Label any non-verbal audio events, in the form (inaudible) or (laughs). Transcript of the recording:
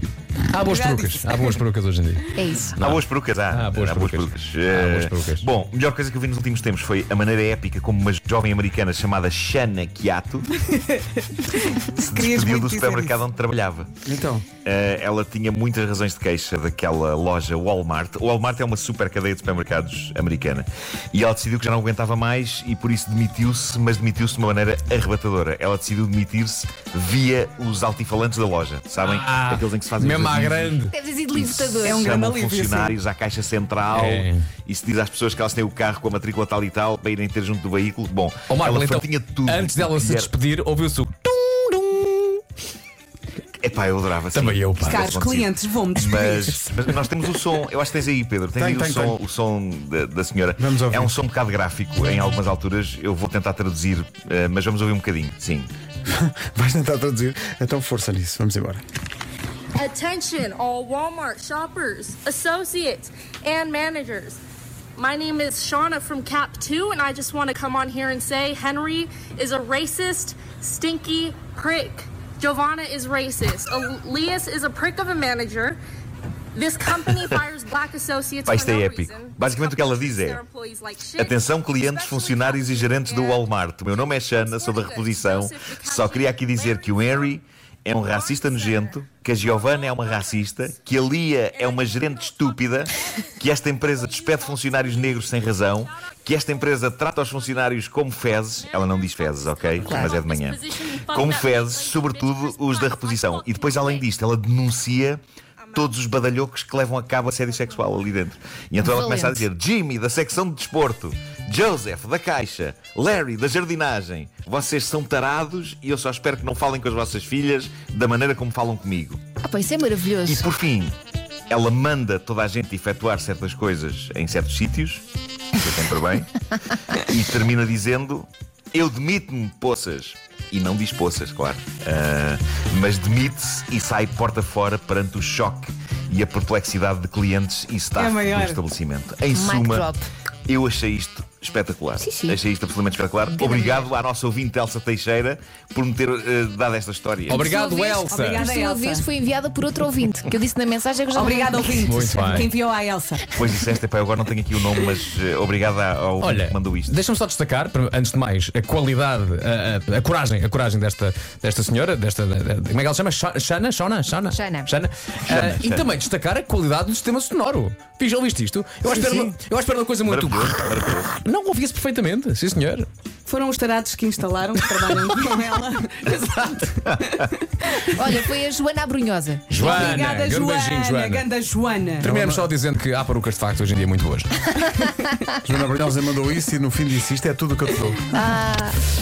Há boas Já perucas. disse. Há boas perucas hoje em dia. É isso. Há boas perucas, há. Há Ah, boas perucas. Há Eh, boas perucas. Bom, melhor coisa que eu vi nos últimos tempos foi a maneira épica como uma jovem americana chamada Shanna Kiato se Querias despediu muito do dizer supermercado isso. é onde trabalhava. Então, Eh, ela tinha muitas razões de queixa daquela loja Walmart. O Walmart é uma super cadeia de supermercados americana. E ela decidiu que já não aguentava mais e por isso demitiu-se, mas demitiu-se de uma maneira arrebatadora. Ela decidiu demitir-se via os altifalantes da loja, sabem? Ah, Aqueles em que se fazem. Mesmo os à avisos. grande. Deve ter sido E libertador. se É um grande chamam alívio, funcionários à caixa central É. e se diz às pessoas que elas têm o carro com a matrícula tal e tal para irem ter junto do veículo. Bom, Ó, Marco, ela então, tinha tudo. antes dela se E era- despedir, ouviu-se o. Epá, eu adorava. sim. Também eu, pá. Se tivesse Caros acontecido. clientes, vou-me despedir. Mas, mas nós temos o som, eu acho que tens aí, Pedro, tens Tem, aí tem, o, som, o som da, da senhora. Vamos ouvir. É um som um bocado gráfico, em algumas alturas eu vou tentar traduzir, eh, mas vamos ouvir um bocadinho, sim. vais tentar traduzir. Então força nisso, vamos embora. Attention, all Walmart shoppers, associates, and managers. My name is Shauna from CAP2, and I just want to come on here and say Henry is a racist, stinky prick. Giovanna is racist. Elias is a prick of a manager. (laughs) This company fires black associates Vai, for isto é no épico. reason. Basicamente o que ela diz é, Their employees like shit, Atenção, clientes, especially funcionários e gerentes do and- Walmart. O meu nome é Xana, sou da reposição. Só queria aqui dizer que o Henry é um racista nojento, que a Giovanna é uma racista, que a Lia é uma gerente estúpida, que esta empresa despede funcionários negros sem razão, que esta empresa trata os funcionários como fezes. Ela não diz fezes, ok? Mas é de manhã. Como fezes, sobretudo os da reposição. E depois, além disto, ela denuncia. Todos os badalhocos que levam a cabo assédio sexual ali dentro. E então ela começa a Valente. dizer: Jimmy, da secção de desporto. Joseph, da Caixa. Larry, da jardinagem. Vocês são tarados e eu só espero que não falem com as vossas filhas da maneira como falam comigo. Ah, pá, isso é E maravilhoso. por fim, ela manda toda a gente efetuar certas coisas em certos sítios. Isso é sempre (laughs) bem. E termina dizendo: Eu demito-me, poças. E não diz poças, claro. Ah, mas demite-se e sai porta fora perante o choque e a perplexidade de clientes e staff É maior. do estabelecimento. Em Mic suma, drop. eu achei isto espetacular. Sim, sim. Achei isto absolutamente espetacular. Obrigado à nossa ouvinte Elsa Teixeira por me ter eh, dado esta história. Obrigado, Por sua vez- Elsa. Por Obrigada, sua Elsa. vez foi enviada por outro ouvinte, que eu disse na mensagem que eu já não Obrigada, lembro. ouvintes, Muito bem. que enviou à Elsa. Pois disseste, epá, eu agora não tenho aqui o nome, mas eh, obrigado à- ao ouvinte Olha, é que mandou isto. deixa-me só destacar, pr- antes de mais, a qualidade, a, a- a coragem, a coragem desta, desta senhora, desta, da- da- como é que ela se chama? Sha- Shana? Shana? Shana? Ah, Shana. Shana, E Shana. também destacar a qualidade do sistema sonoro. Fiz, ouviste isto? Eu acho que era uma- eu acho que era uma coisa muito. Ah, Maravilhoso, maravilhoso. Não ouvi-se perfeitamente, sim senhor. Foram os tarados que instalaram, que trabalham com ela. Olha, foi a Joana Abrunhosa. Joana, Obrigada, grande beijinho, Joana. Joana. Ganda Joana. Terminamos só dizendo que há perucas de facto hoje em dia muito boas. Joana Brunhosa mandou isso e no fim disse isto é tudo o que eu te dou.